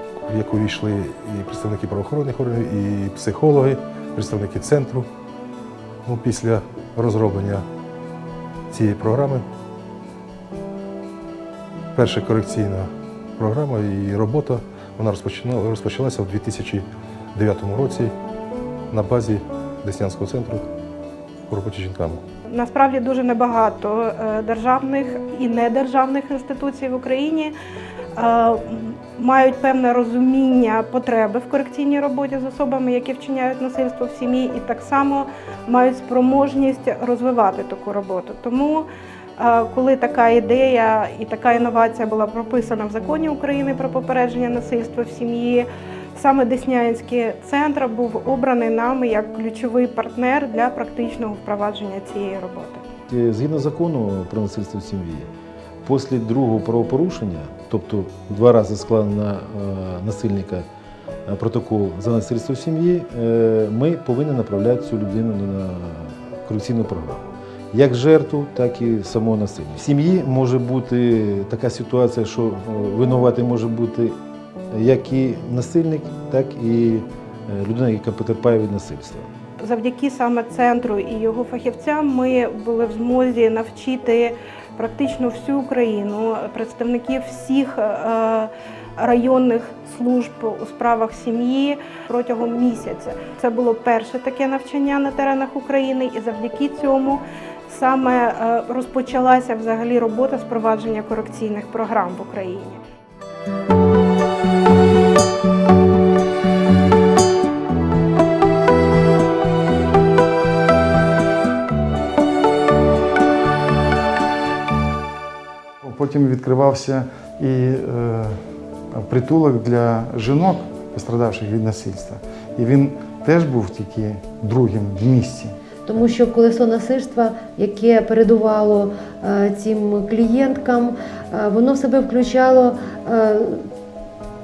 в яку війшли і представники правоохоронних органів, і психологи, представники центру. Ну, після розроблення цієї програми перша корекційна програма і робота вона розпочалася в 2009 році на базі Деснянського центру по роботі жінками. Насправді дуже небагато е, державних і недержавних інституцій в Україні е, мають певне розуміння потреби в корекційній роботі з особами, які вчиняють насильство в сім'ї, і так само мають спроможність розвивати таку роботу. Тому, коли така ідея і така інновація була прописана в законі України про попередження насильства в сім'ї, Саме Деснянський центр був обраний нами як ключовий партнер для практичного впровадження цієї роботи. Е, Згідно закону про насильство в сім'ї, після другого правопорушення, тобто два рази складено на насильника е, протокол за насильство в сім'ї, е, ми повинні направляти цю людину на корекційну програму. Як жертву, так і самого насильника. В сім'ї може бути така ситуація, що е, винуватий може бути як і насильник, так і е, людина, яка потерпає від насильства. Завдяки саме центру і його фахівцям ми були в змозі навчити практично всю Україну, представників всіх е, районних служб у справах сім'ї протягом місяця. Це було перше таке навчання на теренах України, і завдяки цьому саме е, розпочалася взагалі робота з провадження корекційних програм в Україні. Потім відкривався і е, притулок для жінок, пострадавших від насильства. І він теж був тільки другим в місті. Тому що колесо насильства, яке передувало е, цим клієнткам, е, воно в себе включало е,